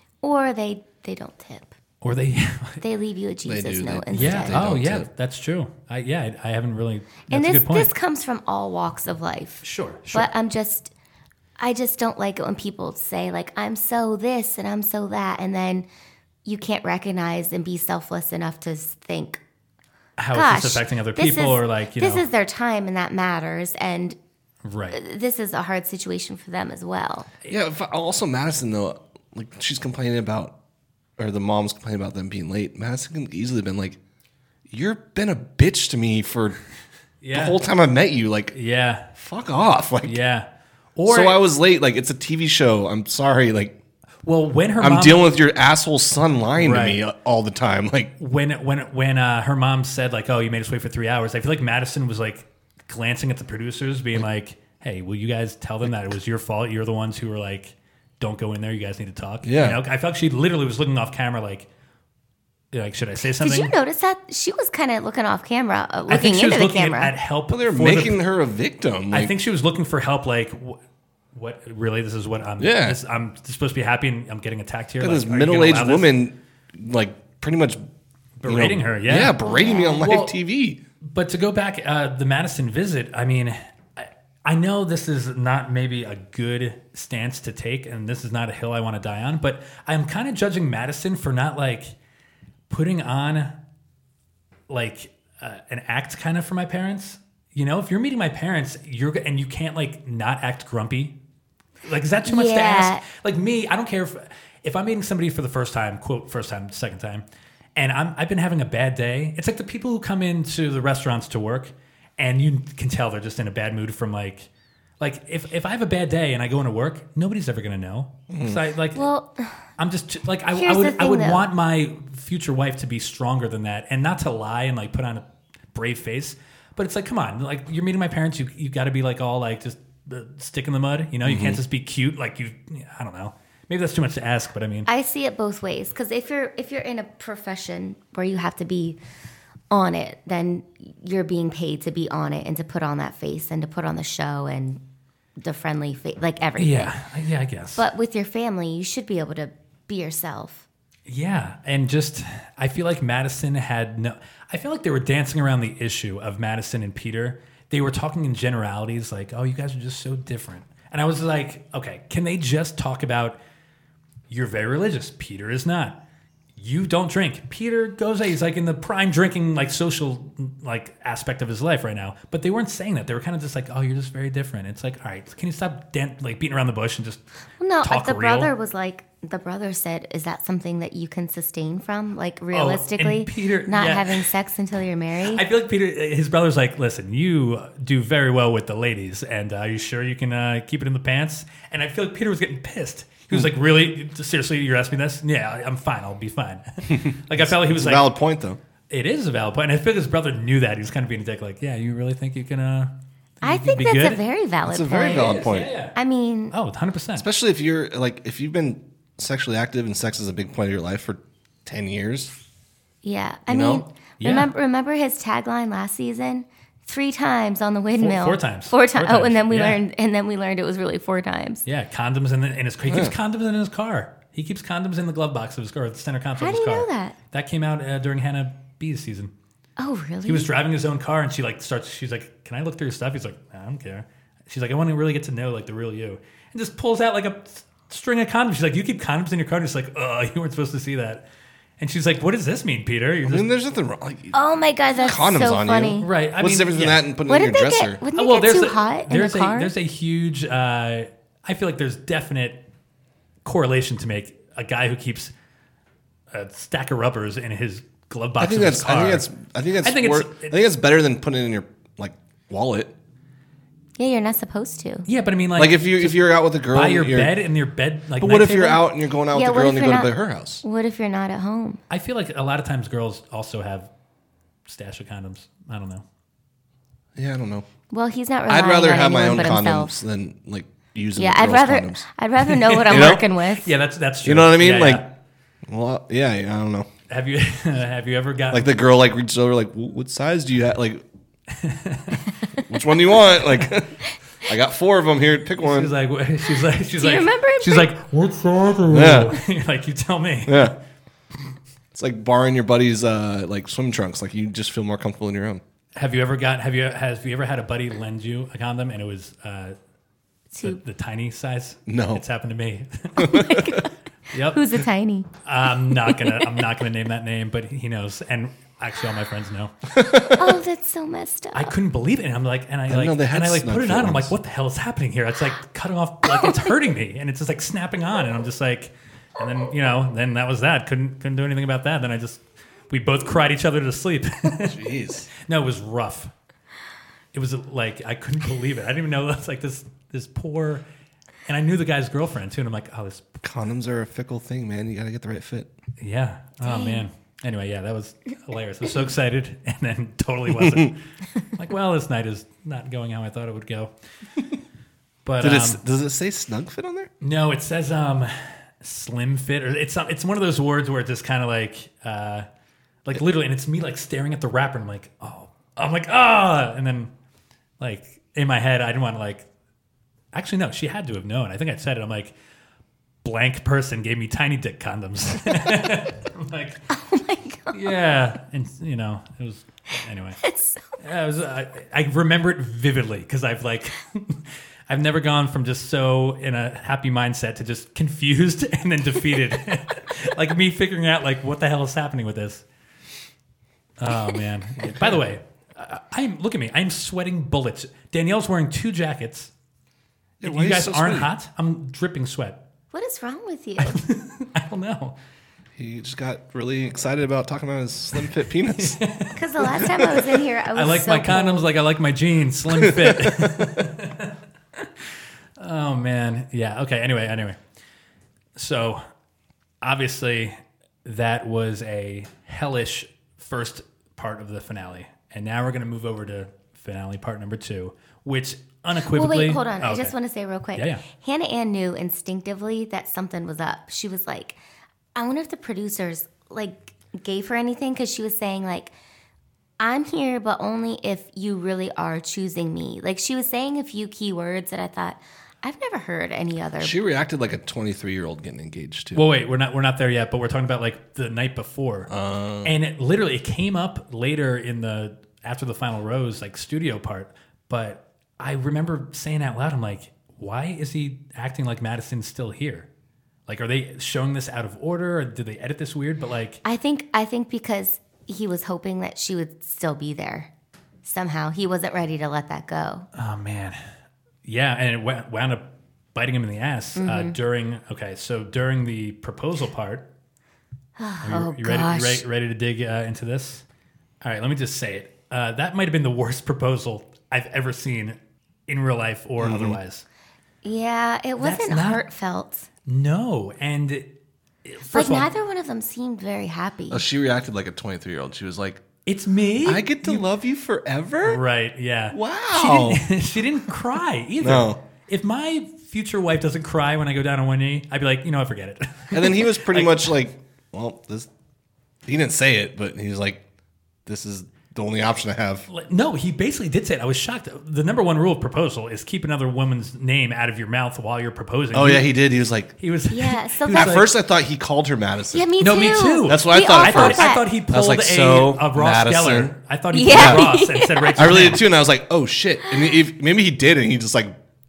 or they they don't tip. or they. They leave you a Jesus do. note They- instead. Yeah. don't oh, yeah. tip. That's true. I, yeah, I, I haven't really. That's and a this good point. this comes from all walks of life. sure. Sure. But I'm just, I just don't like it when people say like I'm so this and I'm so that, and then you can't recognize and be selfless enough to s- think, How gosh, is this Oh, affecting other this people, is- or like you this know, is their time and that matters, and right? this is a hard situation for them as well. Yeah. if- Also, Madison though, like she's complaining about, or the mom's complaining about them being late. Madison can easily have been like, "You've been a bitch to me for the Yeah. whole time I met you. Like, yeah. fuck off. Like, Yeah. Or so I was late. Like, it's a TV show. I'm sorry. Like, well, when her I'm mom dealing with your asshole son lying Right. to me uh, all the time. Like, when when when uh, her mom said like, "Oh, you made us wait for three hours," I feel like Madison was like glancing at the producers, being like, "Hey, will you guys tell them that it was your fault? You're the ones who were like, don't go in there. You guys need to talk." Yeah. you know? I felt she literally was looking off camera, like, like should I say Did something? you notice that she was kind of looking off camera, uh, I think looking she was into the looking at- camera? at help. well, they're for the- making her a victim. Like, I think she was looking for help. Like, wh- what? Really, this is what I'm. Yeah. this, I'm supposed to be happy, and I'm getting attacked here. got Like, this are you gonna allow middle-aged this? woman, like, pretty much you know, Berating her, yeah. yeah, berating me on live Well- TV. But to go back, uh, the Madison visit, I mean, I, I know this is not maybe a good stance to take, and this is not a hill I want to die on, but I'm kind of judging Madison for not like putting on like uh, an act kind of for my parents. You know, if you're meeting my parents, you're g- and you can't like not act grumpy. Like, is that too much to Yeah. ask? Like me, I don't care if if I'm meeting somebody for the first time, quote first time, second time, and I'm I've been having a bad day. It's like the people who come into the restaurants to work, and you can tell they're just in a bad mood from like. Like if, if I have a bad day and I go into work, nobody's ever gonna know. So I, like well, I'm just like I, I Here's would the I thing, would though. want my future wife to be stronger than that and not to lie and like put on a brave face. But it's like, come on, like you're meeting my parents, you you got to be like all like just uh, stick in the mud, you know? You can't just be cute like you. I don't know. Maybe that's too much to ask, but I mean, I see it both ways because if you're if you're in a profession where you have to be on it, then you're being paid to be on it and to put on that face and to put on the show and the friendly face, like everything. yeah, I- yeah, I guess, But with your family, you should be able to be yourself. yeah, and just I feel like Madison had no. I feel like they were dancing around the issue of Madison and Peter. They were talking in generalities, like, "Oh, you guys are just so different," and I was like, "Okay, can they just talk about?" You're very religious. Peter is not. You don't drink. Peter goes, he's like in the prime drinking, like social, like aspect of his life right now. But they weren't saying that. They were kind of just like, oh, you're just very different. It's like, all right, can you stop dan- like beating around the bush and just Well, no, talk the real? brother was like, the brother said, "Is that something that you can sustain from, like Oh, and realistically, Peter- not yeah. having sex until you're married?" I feel like Peter, uh, his brother's like, listen, you do very well with the ladies, and uh, are you sure you can uh, keep it in the pants? And I feel like Peter was getting pissed. He Hmm. was like, really, seriously, you're asking me this? Yeah, I- I'm fine. I'll be fine. like I felt like he was like, Valid point though. It is a valid point. And I feel his brother knew that. He was kind of being a dick, like, yeah, you really think you can, uh, I think be that's good? a very valid It's a point. very valid point, I mean, oh, 100%. especially if you're like if you've been sexually active and sex is a big point of your life for ten years. Yeah, I You know? mean, Yeah. remember remember his tagline last season? Three times on the windmill. four times. Four Four times. Oh, times, and then we yeah. learned, and then we learned it was really four times. Yeah, condoms in, the, in his car. He keeps condoms in his car. He keeps condoms in the glove box of his car, or the center console How of do his you car. know that? That came out uh, during Hannah B's season. Oh, really? He was driving his own car, and she like starts. She's like, "Can I look through your stuff?" He's like, "I don't care." She's like, "I want to really get to know like the real you," and just pulls out like a s- string of condoms. She's like, "You keep condoms in your car?" And he's like, "Oh, you weren't supposed to see that." And she's like, "What does this mean, Peter?" You're I just, mean, there's nothing wrong. Like, oh my god, that's Condoms so on you. funny. right. I mean, what's the difference between yeah. that and putting What it in did your they dresser? get? Wouldn't Oh, they well, get there's too a, hot in the there's a car? there's a huge. Uh, I feel like there's definite correlation to make a guy who keeps a stack of rubbers in his glove box. I think of that's. his I car. think that's. I think that's. I think wor- it's- I think that's better than putting it in your like wallet. Yeah, you're not supposed to. yeah, but I mean, like, Like if you if you're out with a girl, by and your you're- bed in your bed, like. But what if you're nightstand? out and you're going out Yeah, with a what girl and if you go you're to not- her house? What if you're not at home? I feel like a lot of times girls also have stash of condoms. I don't know. Yeah, I don't know. Well, he's not. Relying I'd rather on have my own condoms anyone but himself. than like using Yeah, yeah, I'd rather. condoms. I'd rather know what I'm You know? working with. Yeah, that's that's true. You know what I mean? Yeah, like, yeah. well, yeah, I don't know. have you have you ever got Like the girl like reaches over like, "Wh- what size do you have? Like, which one do you want? Like, I got four of them here. she's Pick one. like wh- she's like she's Do you like remember in she's pre- like what size are you? Yeah. You're like you tell me. Yeah. It's like borrowing your buddy's uh, like swim trunks. Like you just feel more comfortable in your own. Have you ever got have you have you ever had a buddy lend you a condom and it was uh, the, Two. the tiny size? No. it's happened to me. yep, Oh Who's a tiny? I'm not gonna I'm not gonna name that name, but he knows, and actually all my friends know. oh, that's so messed up. I couldn't believe it. And I'm like, and I didn't like, know they had and I like snug put it on. I'm feelings. like, what the hell is happening here? It's like cutting off, like it's hurting me, and it's just like snapping on. And I'm just like, and then you know, then that was that. Couldn't couldn't do anything about that. Then I just, we both cried each other to sleep. Jeez. no, it was rough. It was like I couldn't believe it. I didn't even know that's like this this poor. And I knew the guy's girlfriend too, and I'm like, oh, this, Condoms are a fickle thing, man. You gotta get the right fit. yeah, oh man. Anyway, yeah, that was hilarious. I was so excited, and then totally wasn't. like, well, this night is not going how I thought it would go. But Did um, it, s- does it say snug fit on there? No, it says um slim fit or it's some- it's one of those words where it's just kind of like uh like literally and it's me like staring at the wrapper and I'm like, "Oh." I'm like, "Ah." And then like in my head I didn't want to like Actually no, she had to have known. I think I said it. I'm like blank person gave me tiny dick condoms. I'm like, oh my god, yeah, and you know, it was anyway. that's so Yeah, it was, I, I remember it vividly because I've like, I've never gone from just so in a happy mindset to just confused and then defeated. like me figuring out like what the hell is happening with this. Oh man! By the way, I, I'm look at me. I'm sweating bullets. Danielle's wearing two jackets. If why you are you guys so aren't sweaty? hot. I'm dripping sweat. What is wrong with you? I don't know. He just got really excited about talking about his slim fit penis. Because the last time I was in here, I was I like so my cold. condoms like I like my jeans, slim fit. oh man, yeah. Okay. Anyway, anyway. So obviously that was a hellish first part of the finale, and now we're gonna move over to finale part number two, which Well, unequivocally. wait, hold on. Oh, I okay. just want to say real quick. Yeah, yeah. Hannah Ann knew instinctively that something was up. She was like, I wonder if the producers like gave her anything because she was saying like, I'm here, but only if you really are choosing me. Like she was saying a few key words that I thought I've never heard any other. she reacted like a 23 year old getting engaged too. Well, wait, we're not we're not there yet, but we're talking about like the night before, and it literally it came up later in the after the final rose like studio part. But I remember saying out loud, I'm like, why is he acting like Madison's still here? Like, are they showing this out of order, or did they edit this weird? But like, I think I think because he was hoping that she would still be there. Somehow he wasn't ready to let that go. oh man, yeah, and it went, wound up biting him in the ass uh, during. Okay, so during the proposal part, oh Uh-huh. You ready, gosh. you ready, ready to dig uh, into this? All right, let me just say it. Uh, that might have been the worst proposal I've ever seen in real life or Mm-hmm. otherwise. Yeah, it wasn't not- heartfelt. No, and it- Like first of all, neither one of them seemed very happy. Oh, she reacted like a 23 year old. She was like, it's me. I get to love you forever? right? Yeah. Wow. She didn't, she didn't cry either. No. If my future wife doesn't cry when I go down on one knee, I'd be like, you know, what, forget it. And then he was pretty much like, well, this, he didn't say it, but he was like, this is the only option I have. Like, No, he basically did say it. I was shocked. The number one rule of proposal is keep another woman's name out of your mouth while you're proposing. Oh yeah, he did. He was like, he was. Yeah, so he was that's- at like- first I thought he called her Madison. Yeah, me No, too. me too. That's what I We thought all I at thought, first. I thought he pulled was like, a, so, a Ross Madison. Geller. I thought he pulled Yeah. a Ross and said right to I really him. did too, and I was like, oh shit. And if, maybe he did, and he just like